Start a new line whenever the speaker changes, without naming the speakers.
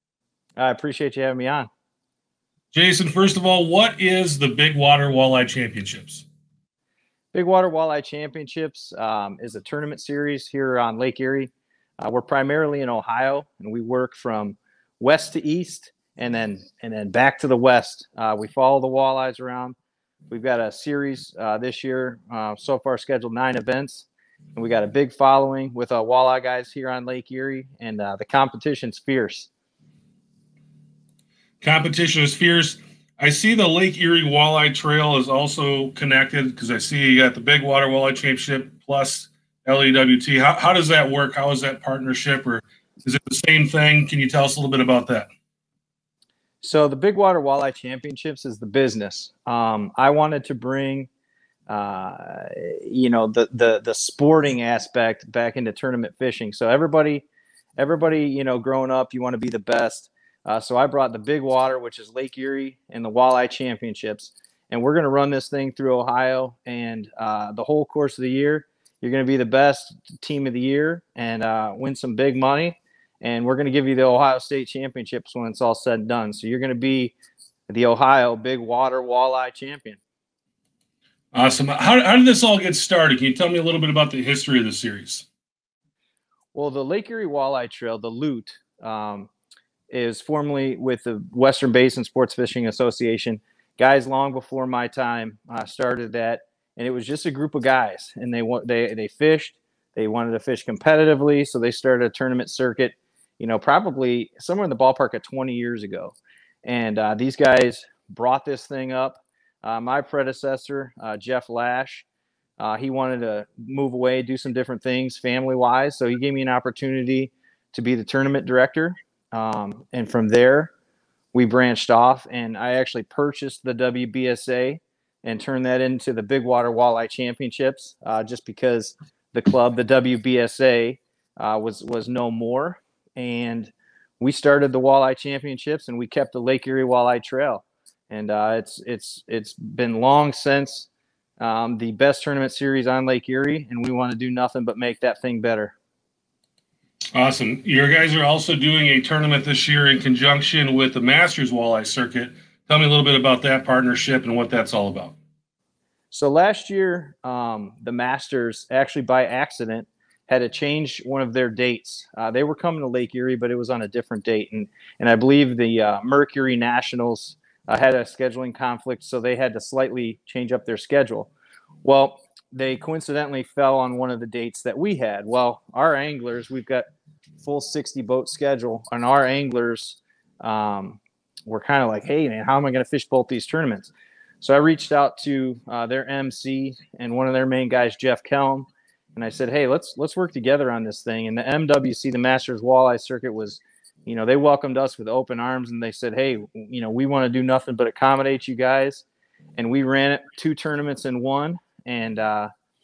I appreciate you having me on.
Jason, first of all, what is the Big Water Walleye Championships?
Big Water Walleye Championships um, is a tournament series here on Lake Erie. Uh, we're primarily in Ohio, and we work from west to east and then and then back to the west. Uh, we follow the walleyes around. We've got a series uh, this year, uh, so far scheduled nine events, and we got a big following with uh, walleye guys here on Lake Erie, and uh, the competition's fierce.
Competition is fierce. I see the Lake Erie Walleye Trail is also connected because I see you got the Big Water Walleye Championship plus LEWT. How, how does that work? How is that partnership, or is it the same thing? Can you tell us a little bit about that?
So the Big Water Walleye Championships is the business. Um, I wanted to bring, uh, you know, the the the sporting aspect back into tournament fishing. So everybody, everybody, you know, growing up, you want to be the best. Uh, so I brought the Big Water, which is Lake Erie, and the Walleye Championships, and we're going to run this thing through Ohio. And uh, the whole course of the year, you're going to be the best team of the year and uh, win some big money and we're going to give you the Ohio State championships when it's all said and done. So you're going to be the Ohio Big Water Walleye champion.
Awesome. How, how did this all get started? Can you tell me a little bit about the history of the series?
Well, the Lake Erie Walleye Trail, the LEWT, um, is formerly with the Western Basin Sports Fishing Association. Guys, long before my time, uh, started that, and it was just a group of guys, and they they they fished. They wanted to fish competitively, so they started a tournament circuit you know, probably somewhere in the ballpark of 20 years ago. And uh, these guys brought this thing up. Uh, my predecessor, uh, Jeff Lash, uh, he wanted to move away, do some different things family wise. So he gave me an opportunity to be the tournament director. Um, and from there, we branched off, and I actually purchased the WBSA and turned that into the Big Water Walleye Championships, uh, just because the club, the WBSA, uh, was was no more and we started the walleye championships and we kept the Lake Erie Walleye Trail. And uh, it's it's it's been long since um, the best tournament series on Lake Erie, and we want to do nothing but make that thing better.
Awesome. Your guys are also doing a tournament this year in conjunction with the Masters Walleye Circuit. Tell me a little bit about that partnership and what that's all about.
So last year, um, the Masters actually by accident had to change one of their dates. Uh, they were coming to Lake Erie, but it was on a different date, and and I believe the uh, Mercury Nationals uh, had a scheduling conflict, so they had to slightly change up their schedule. Well, they coincidentally fell on one of the dates that we had. Well, our anglers, we've got full 60 boat schedule, and our anglers um, were kind of like, hey man, how am I going to fish both these tournaments? So I reached out to uh, their MC and one of their main guys, Jeff Kelm and I said, "Hey, let's let's work together on this thing." And the MWC, the Masters Walleye Circuit, was, you know, they welcomed us with open arms, and they said, "Hey, you know, we want to do nothing but accommodate you guys." And we ran it two tournaments in one, and uh,